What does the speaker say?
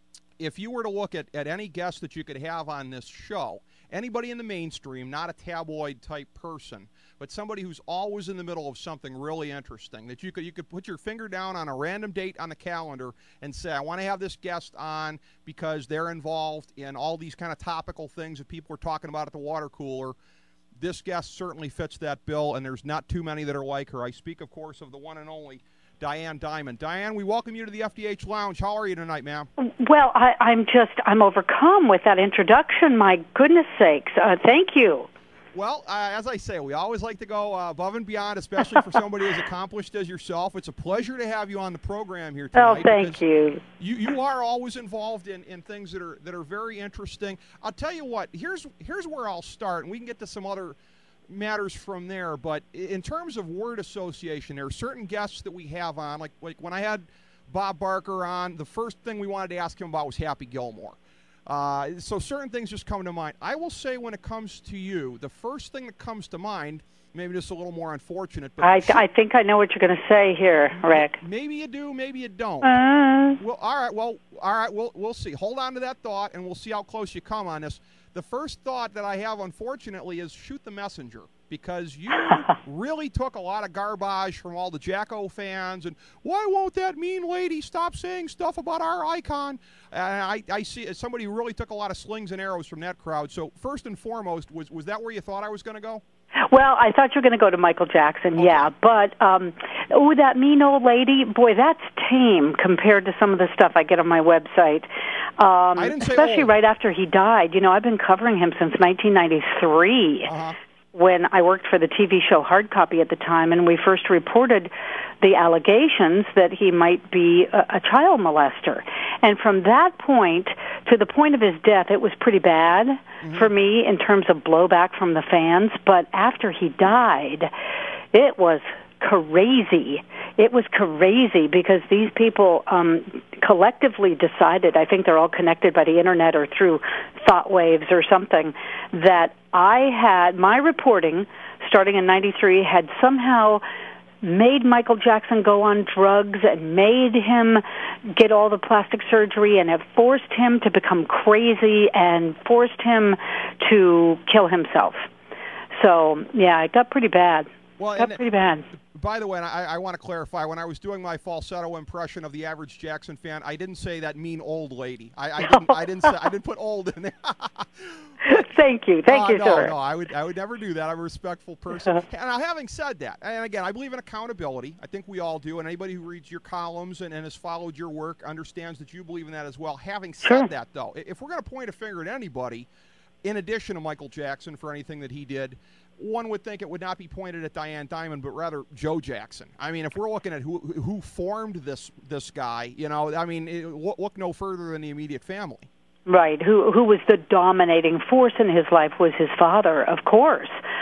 if you were to look at, at any guest that you could have on this show, anybody in the mainstream, not a tabloid type person, but somebody who's always in the middle of something really interesting, that you could you could put your finger down on a random date on the calendar and say, I want to have this guest on because they're involved in all these kind of topical things that people are talking about at the water cooler. This guest certainly fits that bill, and there's not too many that are like her. I speak, of course, of the one and only Diane Dimond. Diane, we welcome you to the FDH Lounge. How are you tonight, ma'am? Well, I, I'm just I'm overcome with that introduction. My goodness sakes! Uh, thank you. Well, uh, as I say, we always like to go uh, above and beyond, especially for somebody as accomplished as yourself. It's a pleasure to have you on the program here tonight. Oh, thank you. You you are always involved in, in things that are that are very interesting. I'll tell you what. Here's here's where I'll start, and we can get to some other matters from there. But in terms of word association, there are certain guests that we have on, like like when I had Bob Barker on, the first thing we wanted to ask him about was Happy Gilmore. Uh, so certain things just come to mind. I will say when it comes to you, the first thing that comes to mind, maybe just a little more unfortunate, but I, I think I know what you're going to say here, Rick. Maybe you do, maybe you don't. Uh, well, all right. Well, all right. We'll we'll see. Hold on to that thought, and we'll see how close you come on this. The first thought that I have, unfortunately, is shoot the messenger because you really took a lot of garbage from all the Jacko fans. And why won't that mean lady stop saying stuff about our icon? And I, I see somebody who really took a lot of slings and arrows from that crowd. So first and foremost, was was that where you thought I was going to go? Well, I thought you were going to go to Michael Jackson, Okay. yeah, but um oh, that mean old lady, boy, that's tame compared to some of the stuff I get on my website. Um I didn't say especially old. right after he died. You know, I've been covering him since 1993 Uh-huh. when I worked for the TV show Hard Copy at the time, and we first reported the allegations that he might be a, a child molester. And from that point to the point of his death, it was pretty bad for me in terms of blowback from the fans. But after he died, it was crazy. It was crazy because these people um, collectively decided, I think they're all connected by the internet or through thought waves or something, that I had my reporting starting in 93 had somehow made Michael Jackson go on drugs and made him get all the plastic surgery and have forced him to become crazy and forced him to kill himself. So, yeah, it got pretty bad. Well, Got pretty bad. By the way, and I, I want to clarify, when I was doing my falsetto impression of the average Jackson fan, I didn't say that mean old lady. I, I didn't. I didn't. Say, I didn't put old in there. Thank you. Thank no, you, no, sir. No, I would. I would never do that. I'm a respectful person. and now, having said that, and again, I believe in accountability. I think we all do, and anybody who reads your columns and, and has followed your work understands that you believe in that as well. Having said Sure. that, though, if we're going to point a finger at anybody, in addition to Michael Jackson for anything that he did, one would think it would not be pointed at Diane Dimond, but rather Joe Jackson. I mean, if we're looking at who who formed this this guy, you know, I mean, it, look look no further than the immediate family. Right. Who who was the dominating force in his life was his father, of course.